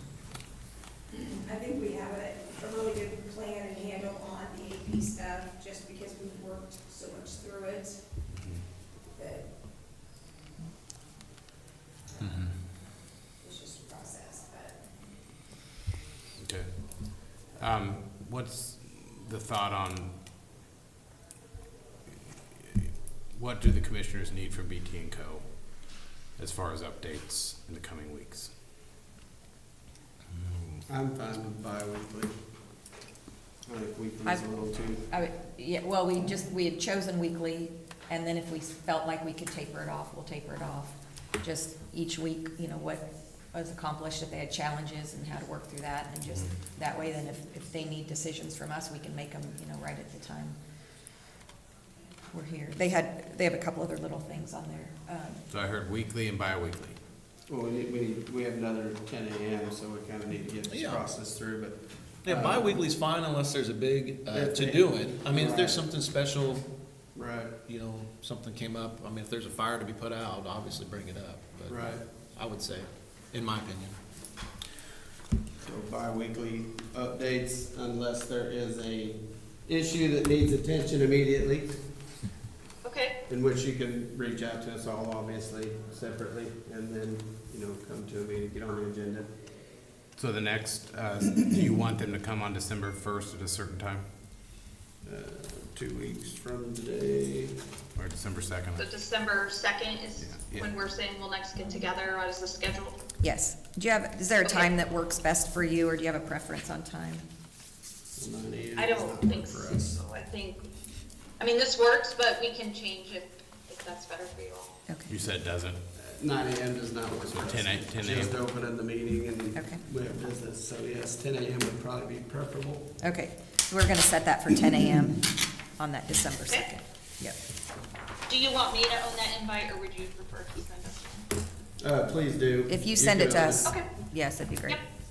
I think we have a, a really good plan and handle on the AP stuff, just because we've worked so much through it. Mm-hmm. That Mm-hmm. it's just a process, but Okay. Um, what's the thought on what do the commissioners need from BT and Co. as far as updates in the coming weeks? I'm fine with bi-weekly. I think weekly is a I've- little too, I would, yeah, well, we just, we had chosen weekly, and then if we felt like we could taper it off, we'll taper it off. Just each week, you know, what was accomplished, if they had challenges and how to work through that, and just that way, then if, if they need decisions from us, we can make them, you know, right at the time we're here. They had, they have a couple other little things on there, um, So I heard weekly and bi-weekly. well, we need, we need, we have another ten AM, so we kinda need to get this Yeah. process through, but Yeah, bi-weekly's fine unless there's a big uh, to do it. I mean, if there's something special, Right, you know, something came up, I mean, if there's a fire to be put out, obviously bring it up. But right. I would say, in my opinion. So bi-weekly updates unless there is a issue that needs attention immediately, Okay. in which you can reach out to us all obviously separately and then, you know, come to a meeting, get on the agenda. So the next, uh, do you want them to come on December first at a certain time Uh, Two weeks from today, or December second? So December 2nd is Yeah. when we're saying we'll next get together, or is the schedule? Yes. Do you have, is there a time that works best for you, or do you have a preference on time? nine AM. I is don't not think good for so. us. I think, I mean, this works, but we can change it if that's better for you all. You Okay. said doesn't. Nine AM does not work for us. 10 a- 10 a.m. Just opening the meeting and Okay. we have business, so yes, ten AM would probably be preferable. Okay, so we're gonna set that for ten AM on that December Okay. second. Yep. Do you want me to own that invite, or would you prefer to send us? Uh, please do. If you send it can to open us. Okay. Yes, that'd be great. Yep.